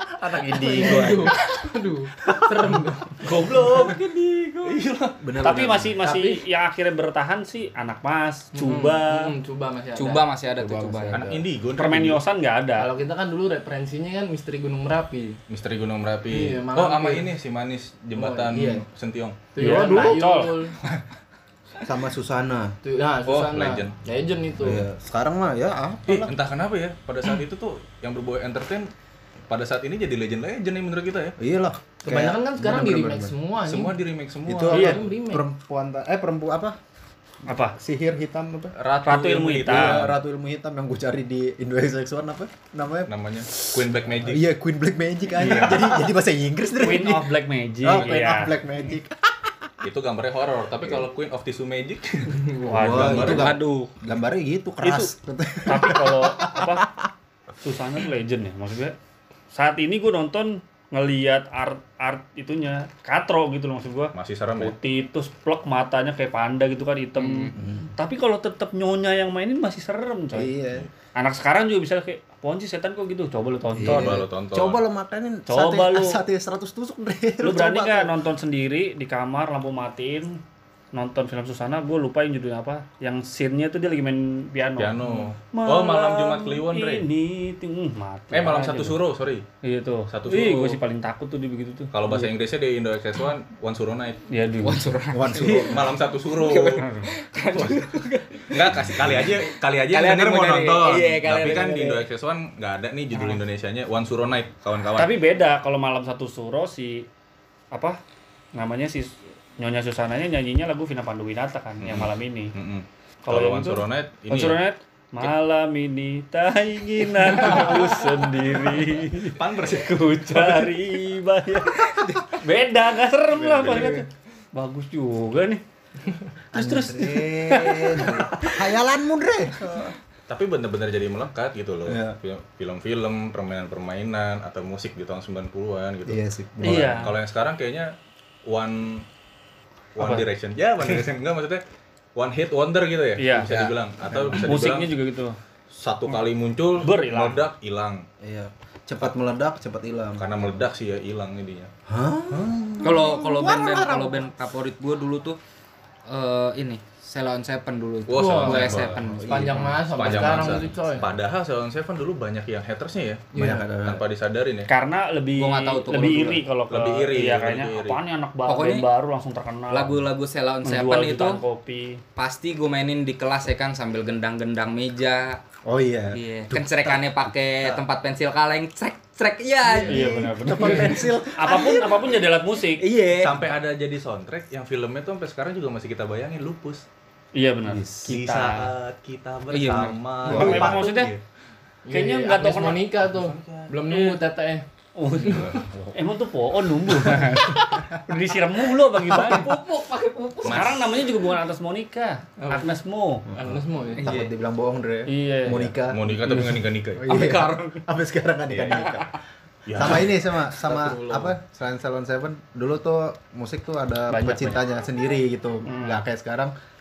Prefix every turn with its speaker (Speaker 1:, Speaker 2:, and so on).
Speaker 1: anak indigo.
Speaker 2: Aduh, aduh, serem.
Speaker 3: Goblok indigo.
Speaker 1: Bener,
Speaker 3: Tapi
Speaker 1: bener.
Speaker 3: masih masih yang akhirnya bertahan sih anak mas, cuba,
Speaker 2: Hmm, coba masih ada.
Speaker 4: Coba masih ada tuh
Speaker 1: Coba
Speaker 4: coba.
Speaker 1: masih
Speaker 4: ya.
Speaker 5: Anak indigo.
Speaker 3: permen yosan nggak ada.
Speaker 2: Kalau kita kan dulu referensinya kan misteri Gunung Merapi.
Speaker 5: Misteri Gunung Merapi.
Speaker 2: Iya,
Speaker 5: oh, sama ini si manis jembatan
Speaker 2: Oh, iya.
Speaker 5: Sentiong.
Speaker 2: Tuh
Speaker 3: Iya,
Speaker 2: ya,
Speaker 3: dulu.
Speaker 1: Sama Susana.
Speaker 2: Tuh, nah,
Speaker 5: Oh,
Speaker 2: Susana.
Speaker 5: legend.
Speaker 2: Legend itu.
Speaker 1: Iya. Sekarang mah ya apa
Speaker 5: Eh, entah kenapa ya, pada saat itu tuh yang berbau entertain pada saat ini jadi legend-legend nih menurut kita ya.
Speaker 1: Iya lah.
Speaker 2: Kebanyakan kan sekarang di
Speaker 1: bener,
Speaker 2: remake
Speaker 1: bener,
Speaker 2: semua nih.
Speaker 5: Semua di remake semua.
Speaker 1: Itu
Speaker 3: Iya.
Speaker 1: Perempuan ta- eh perempuan apa?
Speaker 3: Apa?
Speaker 1: Sihir hitam apa?
Speaker 3: Ratu Ilmu Hitam.
Speaker 1: Iya, Ratu Ilmu Hitam yang gue cari di Indo XX1 apa? Namanya?
Speaker 5: namanya Queen Black Magic.
Speaker 1: Iya, Queen Black Magic aja. jadi jadi bahasa Inggris deh.
Speaker 3: Queen of Black Magic.
Speaker 1: Oh, Queen
Speaker 3: iya.
Speaker 1: of Black Magic.
Speaker 5: Itu gambarnya horor, tapi kalau Queen of Tissue Magic
Speaker 1: Wah,
Speaker 3: Waduh,
Speaker 1: itu gam-
Speaker 3: aduh.
Speaker 1: gambarnya gitu keras.
Speaker 3: Tapi kalau apa Susana tuh legend ya maksudnya. Saat ini gue nonton ngelihat art art itunya katro gitu loh maksud gua
Speaker 5: Masih serem ya.
Speaker 3: putih terus plek matanya kayak panda gitu kan hitam tapi kalau tetap nyonya yang mainin masih serem coy
Speaker 1: Iya.
Speaker 3: anak sekarang juga bisa kayak apaan sih setan kok gitu coba lu tonton
Speaker 5: Coba lo tonton.
Speaker 1: Coba lo makanin
Speaker 3: Coba
Speaker 1: sate,
Speaker 3: lu.
Speaker 1: sate 100 tusuk deh.
Speaker 3: lu berani
Speaker 1: coba
Speaker 3: nggak nonton sendiri di kamar lampu matiin nonton film Susana gue lupa yang judulnya apa yang scene-nya tuh dia lagi main piano
Speaker 5: Piano. Oh, malam Jumat Kliwon, Re.
Speaker 3: ini ting, mati
Speaker 5: Eh, malam satu suruh, sorry.
Speaker 3: iya tuh
Speaker 5: Satu
Speaker 3: Ih,
Speaker 5: suruh.
Speaker 3: gue sih paling takut tuh di begitu tuh
Speaker 5: Kalau bahasa Inggrisnya di Indo XS1 One Suro Night.
Speaker 3: Iya di
Speaker 1: One suruh.
Speaker 5: Malam satu suruh. Enggak kasih kali aja, kali aja
Speaker 4: Kali
Speaker 5: yang
Speaker 4: ada
Speaker 5: denger
Speaker 4: yang
Speaker 5: mau
Speaker 4: mau nyari.
Speaker 5: nonton.
Speaker 4: Iya, kali
Speaker 5: Tapi kan di Indo
Speaker 4: nyari.
Speaker 5: XS1 enggak ada nih judul Indonesianya One Suro Night, kawan-kawan.
Speaker 3: tapi beda kalau malam satu suro si apa namanya si Nyonya Susananya nyanyinya lagu Vina Panduwinata kan yang malam ini
Speaker 5: Mm-mm.
Speaker 3: Kalau
Speaker 5: Kalau
Speaker 3: yang
Speaker 5: One
Speaker 3: itu,
Speaker 5: ini
Speaker 3: One Suro
Speaker 5: ya,
Speaker 3: malam ini tak ingin aku sendiri
Speaker 5: pan bersih.
Speaker 3: ku cari bayar beda nggak serem lah bagus juga nih terus terus.
Speaker 1: Hayalanmu, Dre.
Speaker 5: Tapi bener-bener jadi melekat gitu loh. Film- Film-film, permainan-permainan atau musik di tahun 90-an gitu.
Speaker 1: Iya sih.
Speaker 5: Kalau
Speaker 3: Iya.
Speaker 5: kalau yang sekarang kayaknya One One
Speaker 3: Apa?
Speaker 5: Direction. Ya, One Direction enggak maksudnya One Hit Wonder gitu ya,
Speaker 3: Iya.
Speaker 5: bisa
Speaker 1: Iya.
Speaker 5: dibilang atau bisa
Speaker 3: musiknya
Speaker 5: dibilang
Speaker 3: juga gitu
Speaker 5: satu kali muncul
Speaker 3: Ber, hilang.
Speaker 5: meledak hilang
Speaker 1: Iya. Cepat meledak, cepat hilang.
Speaker 5: karena meledak sih ya hilang jadinya
Speaker 4: Kalau kalau band-band kalau band favorit gue dulu tuh eh ini Ceylon Seven dulu.
Speaker 5: Wah, Ceylon
Speaker 4: Gue
Speaker 5: Seven.
Speaker 4: Seven.
Speaker 2: Sepanjang masa sampai
Speaker 5: Panjang
Speaker 2: sekarang
Speaker 5: masa.
Speaker 2: gitu coy.
Speaker 5: Padahal Ceylon Seven dulu banyak yang hatersnya ya,
Speaker 1: Banyak
Speaker 2: Iya.
Speaker 1: ada.
Speaker 5: tanpa disadarin ya.
Speaker 3: karena lebih
Speaker 4: Gua tahu tuh
Speaker 3: lebih
Speaker 4: kalau
Speaker 3: iri kalau ke
Speaker 5: Lebih iri,
Speaker 3: iya
Speaker 5: lebih
Speaker 3: kayaknya
Speaker 5: iri.
Speaker 3: apaan nih anak baru baru langsung terkenal
Speaker 4: Lagu-lagu
Speaker 3: Menjual
Speaker 4: Seven itu
Speaker 3: kopi
Speaker 4: pasti gue mainin di kelas ya kan sambil gendang-gendang meja.
Speaker 1: Oh iya.
Speaker 4: Iya. Kan cerekannya pakai tempat pensil kaleng, cek cek iya.
Speaker 3: iya benar benar
Speaker 1: Tempat pensil.
Speaker 3: apa pun apa pun jadi alat musik
Speaker 4: Iya.
Speaker 5: Sampai ada jadi soundtrack yang filmnya tuh sampai sekarang juga masih kita bayangin lupus.
Speaker 3: Iya benar
Speaker 1: Yes.
Speaker 5: Di
Speaker 3: kita
Speaker 5: saat kita
Speaker 4: Iya,
Speaker 5: bersama.
Speaker 3: Emang-
Speaker 5: Lupa
Speaker 3: emang
Speaker 5: tuh
Speaker 3: maksudnya
Speaker 5: dia.
Speaker 3: Kayaknya
Speaker 2: Iya,
Speaker 3: nggak tahu kenapa.
Speaker 2: Monica tuh. Belum nunggu teteh.
Speaker 3: Oh, emang tuh pohon numbuh udah disiram mulu apa gimana
Speaker 4: Pupuk pakai pupuk.
Speaker 3: sekarang namanya juga bukan Agnes Monica Agnes Mo
Speaker 2: Agnes Mo ya.
Speaker 1: Takut dibilang bohong, Dre.
Speaker 3: Iya.
Speaker 1: Monica.
Speaker 5: Monica tapi nggak nikah nikah.
Speaker 1: Sampai sekarang. Sampai sekarang kan nikah nikah.
Speaker 5: Ya.
Speaker 1: Sama ini sama sama apa selain Salon Seven dulu tuh musik tuh ada
Speaker 3: Banyak,
Speaker 1: pecintanya sendiri gitu
Speaker 3: Hmm.
Speaker 1: nggak kayak sekarang